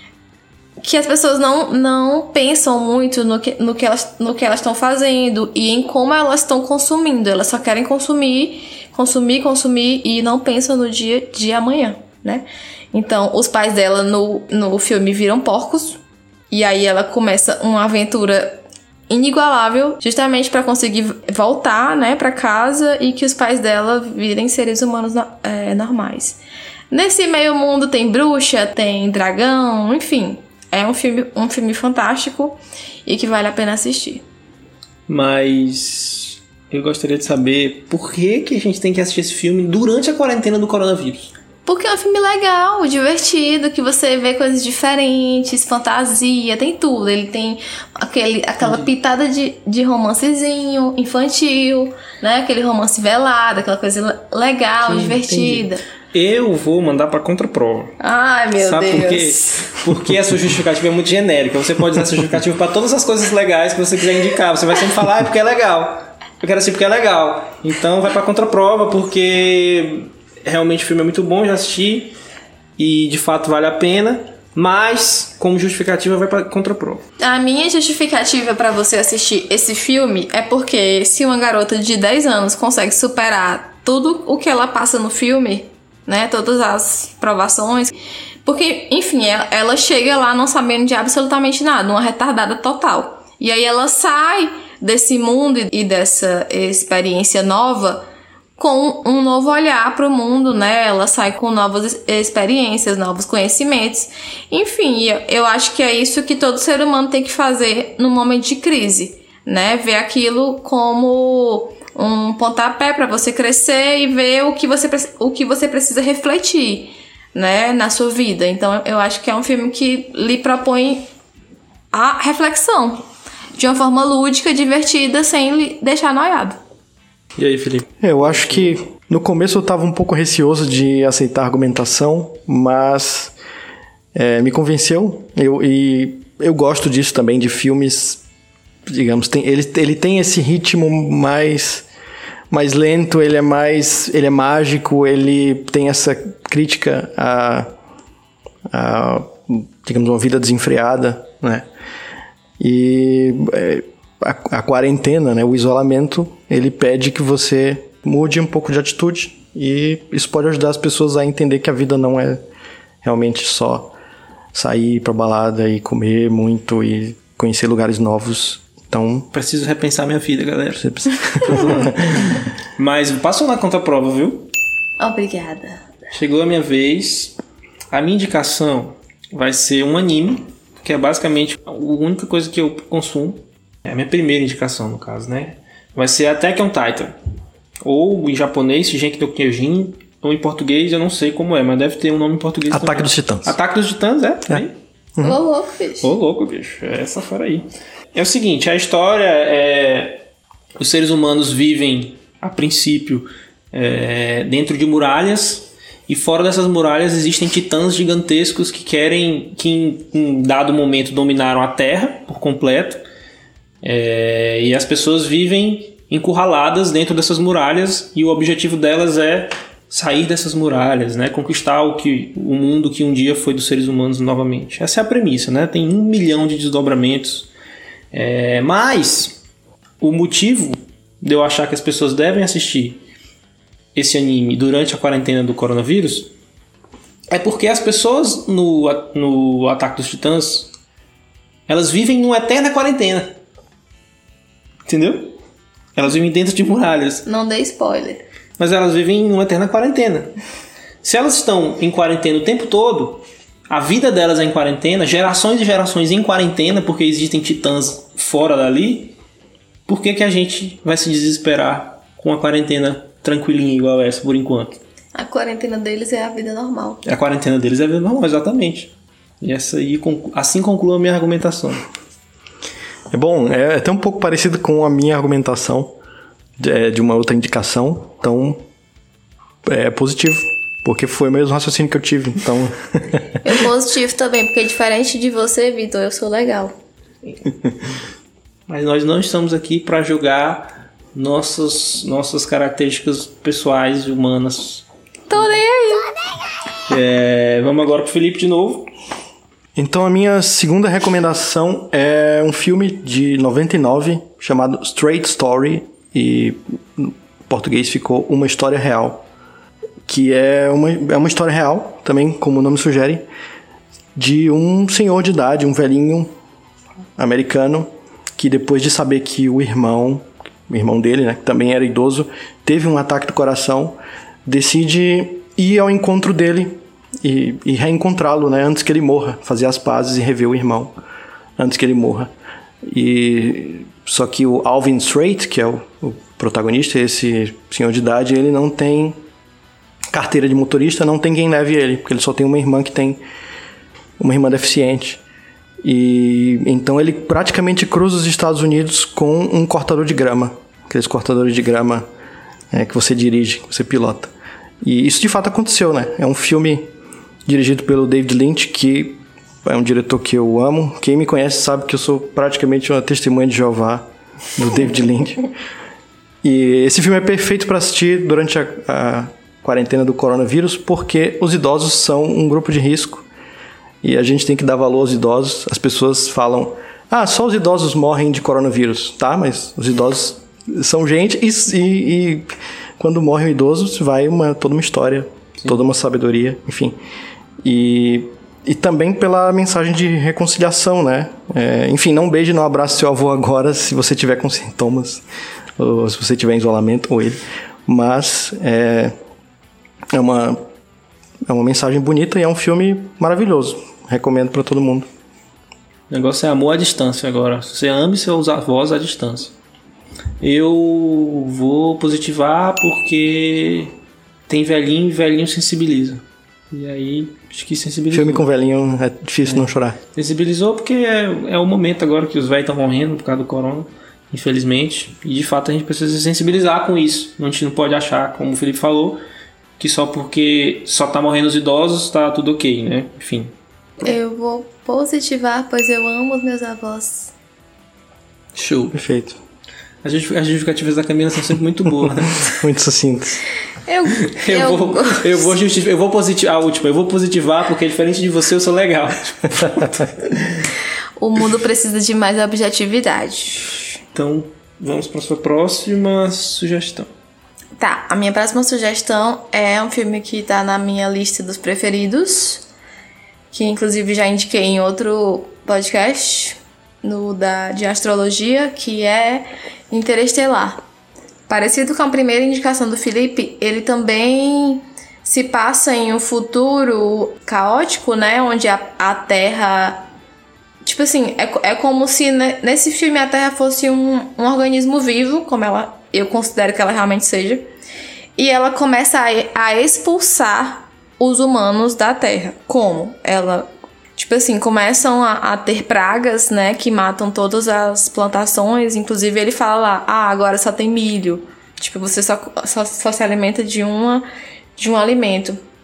que as pessoas não, não pensam muito no que, no que elas no que elas estão fazendo e em como elas estão consumindo. Elas só querem consumir, consumir, consumir e não pensam no dia de amanhã, né? Então, os pais dela no, no filme viram porcos e aí ela começa uma aventura inigualável, justamente para conseguir voltar, né, para casa e que os pais dela virem seres humanos no- é, normais. Nesse meio mundo tem bruxa, tem dragão, enfim, é um filme, um filme fantástico e que vale a pena assistir. Mas eu gostaria de saber por que, que a gente tem que assistir esse filme durante a quarentena do coronavírus. Porque é um filme legal, divertido, que você vê coisas diferentes, fantasia, tem tudo. Ele tem aquele, aquela pitada de, de romancezinho infantil, né? Aquele romance velado, aquela coisa le- legal, Sim, divertida. Eu vou mandar pra contraprova. Ai, meu Sabe Deus. por quê? Porque a sua justificativa é muito genérica. Você pode usar essa justificativa pra todas as coisas legais que você quiser indicar. Você vai sempre falar, ah, é porque é legal. Eu quero assim porque é legal. Então vai pra contraprova, porque realmente o filme é muito bom, já assisti. E de fato vale a pena. Mas, como justificativa, vai pra contraprova. A minha justificativa pra você assistir esse filme é porque se uma garota de 10 anos consegue superar tudo o que ela passa no filme, né, todas as provações, porque, enfim, ela, ela chega lá não sabendo de absolutamente nada, uma retardada total. E aí ela sai desse mundo e dessa experiência nova com um novo olhar para o mundo, né? Ela sai com novas ex- experiências, novos conhecimentos. Enfim, eu- acho que é isso que todo ser humano tem que fazer no momento de crise, né? Ver aquilo como um pontapé para você crescer e ver o que você, o que você precisa refletir, né, na sua vida. Então, eu acho que é um filme que lhe propõe a reflexão de uma forma lúdica, divertida, sem deixar noiado. E aí, Felipe? É, Eu acho que no começo eu tava um pouco receoso de aceitar a argumentação, mas é, me convenceu. Eu, e eu gosto disso também, de filmes, digamos, tem, ele, ele tem esse ritmo mais mais lento, ele é mais ele é mágico, ele tem essa crítica a, a digamos uma vida desenfreada, né? E é, a, a quarentena, né, o isolamento, ele pede que você mude um pouco de atitude e isso pode ajudar as pessoas a entender que a vida não é realmente só sair pra balada e comer muito e conhecer lugares novos. Então, Preciso repensar minha vida, galera. você precisa... Mas passou na contraprova, viu? Obrigada. Chegou a minha vez. A minha indicação vai ser um anime, que é basicamente a única coisa que eu consumo. É a minha primeira indicação, no caso, né? Vai ser Attack on Titan. Ou em japonês, Shingeki no Kyojin. Ou em português, eu não sei como é, mas deve ter um nome em português Ataque também. dos Titãs. Ataque dos Titãs, é? Aí. Ô, louco, bicho. Ô, louco, bicho. É essa fora aí. É o seguinte, a história é... Os seres humanos vivem, a princípio, é, dentro de muralhas e fora dessas muralhas existem titãs gigantescos que querem, que em, em dado momento dominaram a Terra por completo é, e as pessoas vivem encurraladas dentro dessas muralhas e o objetivo delas é sair dessas muralhas, né? Conquistar o que o mundo que um dia foi dos seres humanos novamente. Essa é a premissa, né? Tem um milhão de desdobramentos. É, mas o motivo de eu achar que as pessoas devem assistir esse anime durante a quarentena do coronavírus é porque as pessoas no, no Ataque dos Titãs elas vivem numa eterna quarentena. Entendeu? Elas vivem dentro de muralhas. Não dê spoiler. Mas elas vivem em uma eterna quarentena. Se elas estão em quarentena o tempo todo, a vida delas é em quarentena, gerações e gerações em quarentena, porque existem titãs fora dali, por que, que a gente vai se desesperar com a quarentena tranquilinha igual essa por enquanto? A quarentena deles é a vida normal. A quarentena deles é a vida normal, exatamente. E essa aí, assim conclua a minha argumentação. É bom, é até um pouco parecido com a minha argumentação de, é, de uma outra indicação, então é positivo, porque foi o mesmo raciocínio que eu tive, então... eu positivo também, porque diferente de você, Vitor, eu sou legal. Mas nós não estamos aqui para julgar nossas, nossas características pessoais e humanas. Tô nem aí. É, vamos agora pro Felipe de novo. Então a minha segunda recomendação é um filme de 99 chamado Straight Story e em português ficou Uma História Real, que é uma, é uma história real, também como o nome sugere, de um senhor de idade, um velhinho americano, que depois de saber que o irmão, irmão dele, né, que também era idoso, teve um ataque do coração, decide ir ao encontro dele e, e reencontrá-lo, né, antes que ele morra, fazer as pazes e rever o irmão antes que ele morra. E só que o Alvin Strait, que é o, o protagonista, esse senhor de idade, ele não tem carteira de motorista, não tem quem leve ele, porque ele só tem uma irmã que tem uma irmã deficiente. E então ele praticamente cruza os Estados Unidos com um cortador de grama, aqueles cortadores de grama é, que você dirige, que você pilota. E isso de fato aconteceu, né? É um filme dirigido pelo David Lynch, que é um diretor que eu amo. Quem me conhece sabe que eu sou praticamente uma testemunha de Jeová do David Lynch. E esse filme é perfeito para assistir durante a, a quarentena do coronavírus, porque os idosos são um grupo de risco e a gente tem que dar valor aos idosos. As pessoas falam: ah, só os idosos morrem de coronavírus, tá? Mas os idosos são gente e, e, e quando morre um idoso, vai uma, toda uma história, Sim. toda uma sabedoria, enfim. E, e também pela mensagem de reconciliação, né? É, enfim, não beije, não abrace seu avô agora se você tiver com sintomas, ou se você tiver em isolamento, ou ele. Mas é, é, uma, é uma mensagem bonita e é um filme maravilhoso. Recomendo para todo mundo. O negócio é amor à distância agora. Você ame seus avós à distância. Eu vou positivar porque tem velhinho e velhinho sensibiliza. E aí, acho que sensibilizou. Filme com velhinho é difícil é. não chorar. Sensibilizou porque é, é o momento agora que os velhos estão morrendo por causa do corona, infelizmente. E de fato a gente precisa se sensibilizar com isso. A gente não pode achar, como o Felipe falou, que só porque só tá morrendo os idosos tá tudo ok, né? Enfim. Eu vou positivar, pois eu amo os meus avós. Show. Perfeito. As justificativas da Camila são sempre muito boas, né? muito sucintas. Eu, eu, eu, vou, eu vou justificar, eu vou positivar, a última, eu vou positivar porque diferente de você eu sou legal. o mundo precisa de mais objetividade. Então, vamos para sua próxima sugestão. Tá, a minha próxima sugestão é um filme que tá na minha lista dos preferidos, que inclusive já indiquei em outro podcast, no da de astrologia, que é Interestelar. Parecido com a primeira indicação do Felipe, ele também se passa em um futuro caótico, né? Onde a, a Terra. Tipo assim, é, é como se nesse filme a Terra fosse um, um organismo vivo, como ela eu considero que ela realmente seja. E ela começa a, a expulsar os humanos da Terra. Como? Ela tipo assim, começam a, a, ter pragas, né, que matam todas as plantações. Inclusive, ele fala lá, ah, agora só tem milho. Tipo, você só, só, só se alimenta de uma de um alimento.